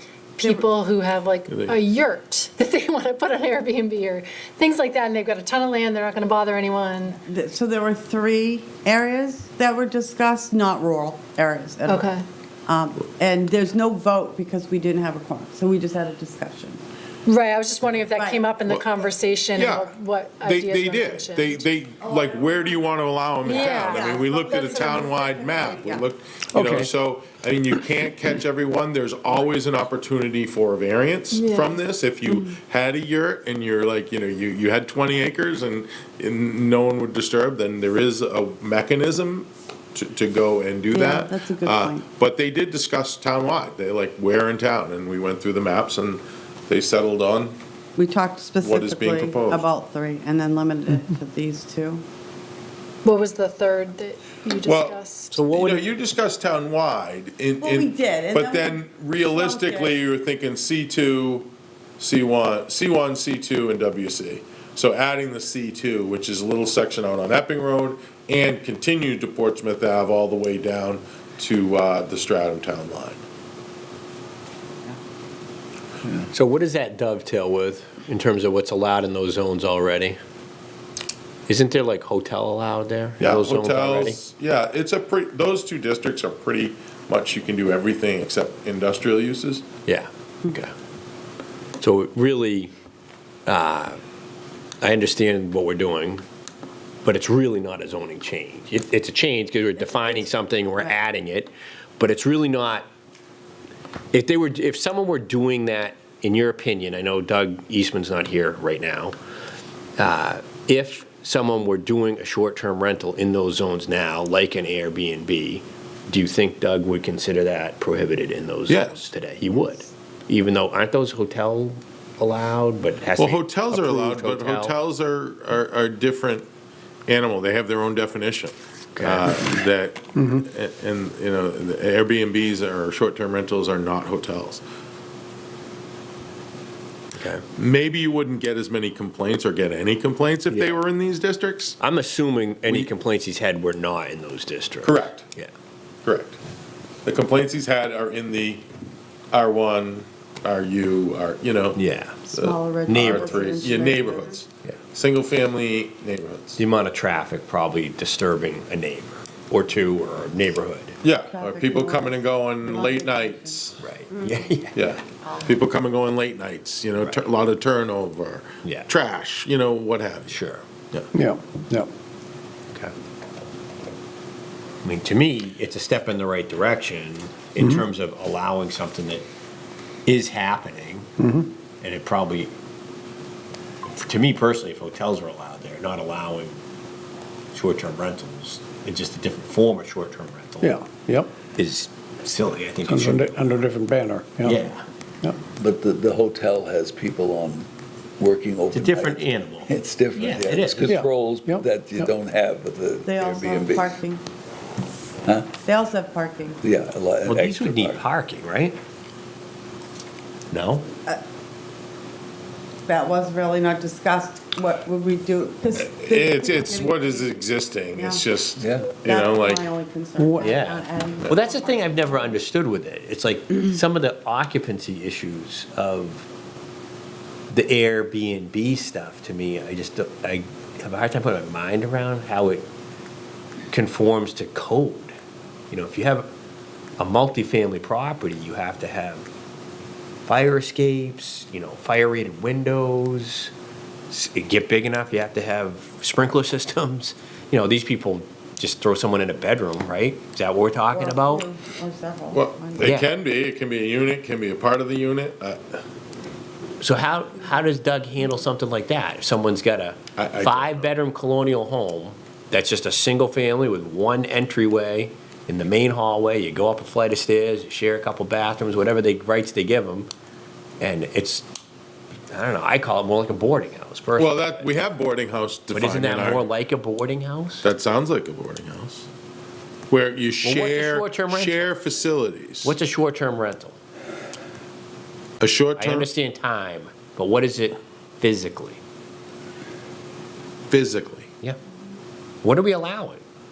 people who have like They- a yurt that they want to put on Airbnb or things like that, and they've got a ton of land, they're not going to bother anyone. Th- So there were three areas that were discussed, not rural areas at all. Okay. Um, And there's no vote because we didn't have a quorum, so we just had a discussion. Right, I was just wondering if that came Right. up in the conversation and Yeah. what- what They, ideas were they did. mentioned. They, they, like, where do you want to allow them in Yeah. town? I mean, we looked at a Oh, That's what I'm town-wide saying. map. We Yeah. looked, you know, Okay. so, I mean, you can't catch everyone. There's always an opportunity for a variance Yeah. Mm-hmm. from this. If you had a yurt and you're like, you know, you, you had 20 acres and, and no one would disturb, then there is a mechanism to, to go and do Yeah, that. that's a good Uh, point. But they did discuss town-wide. They like, where in town? And we went through the maps and they settled on We talked What is being specifically proposed? about three, and then limited it to these two. What was the third that you Well, discussed? So what would You know, it- you discussed town-wide in. Well, we in- did, and But then we then realistically, it. you were thinking C2, C1, C1, C2, and WC. So adding the C2, which is a little section out on Epping Road, and continue to Portsmouth Ave all the way down to uh, the Stratham Town Line. So what does that dovetail with in terms of what's allowed in those zones already? Isn't there like hotel allowed there? in Yeah, those zones already? hotels, yeah, it's a pretty, those two districts are pretty much, you can do everything except industrial uses. Yeah, okay. So it really, uh, I understand what we're doing, but it's really not a zoning change. It, it's a change because we're defining something, we're adding it, but it's really not, if they were, if someone were doing that, in your opinion, I know Doug Eastman's not here right now, uh, if someone were doing a short-term rental in those zones now, like an Airbnb, do you think Doug would consider that prohibited in those Yes. zones today? He would, even though, aren't those hotel allowed, but it has to Well, be hotels are approved allowed, but hotel? hotels are, are, are different animal. They have their own definition. Okay. Uh, that, Mm-hmm. and, you know, the Airbnbs or short-term rentals are not hotels. Okay. Maybe you wouldn't get as many complaints or get any complaints if they Yeah. were in these districts. I'm assuming any We- complaints he's had were not in those districts. Correct, Yeah. correct. The complaints he's had are in the R1, RU, R, you know. Yeah. the Smaller red- Neighborhoods. R3s, Yeah, neighborhoods, Yeah. single-family neighborhoods. The amount of traffic probably disturbing a neighbor or two or a neighborhood. Yeah, or Traffic Uh, people noise. coming and going late Traffic. nights. Right. Yeah, yeah. Yeah, Um, people come and go on late nights, you know, Right. a lot of turnover. Yeah. Trash, you know, what have you. Sure. Yeah. Yeah, yeah. Okay. I mean, to me, it's a step in the right direction in terms of allowing something that is happening. And it probably, to me personally, if hotels are allowed there, not allowing short-term rentals, it's just a different form of short-term rental. Yeah, yep. Is silly, I think it should. Under, under a different banner, yeah. Yeah, Yeah. But the, the hotel has people on working overnight. it's a different animal. It's different, Yeah, yeah. it It's is. Yeah. controls Yep, that you yep. don't have with the They also have Airbnb. parking. They also have parking. Yeah, a lot Well, of these extra would need parking. parking, right? No? That was really not discussed, what would we do? 'cause they- It's, it's what is existing, it's Yeah. just, you Yeah. know, That's like, my only concern. What- Yeah. Not adding- Well, that's the thing I've never understood with it. It's like some of the occupancy issues of the Airbnb stuff to me, I just, don't- I have a hard time putting my mind around how it conforms to code. You know, if you have a multifamily property, you have to have fire escapes, you know, fire rated windows. S- it Get big enough, you have to have sprinkler systems. You know, these people just throw someone in a bedroom, right? Is that what we're talking Or about? two, or several. well, Yeah. it can be, it can be a unit, can be a part of the unit. Uh, I- So how, how does Doug handle something like that? If someone's got a I- I don't know. five-bedroom colonial home, that's just a single family with one entryway in the main hallway, you go up a flight of stairs, you share a couple bathrooms, whatever they, rights they give them, and it's, I don't know, I call it more like a boarding house Well, personally. that, we have boarding house But isn't defined in that more our, like a boarding house? that sounds like a boarding house. Where you a share, short-term rental? share facilities. What's a short-term rental? A I short-term understand time, but what is it physically? physically. Yeah. What are we allowing?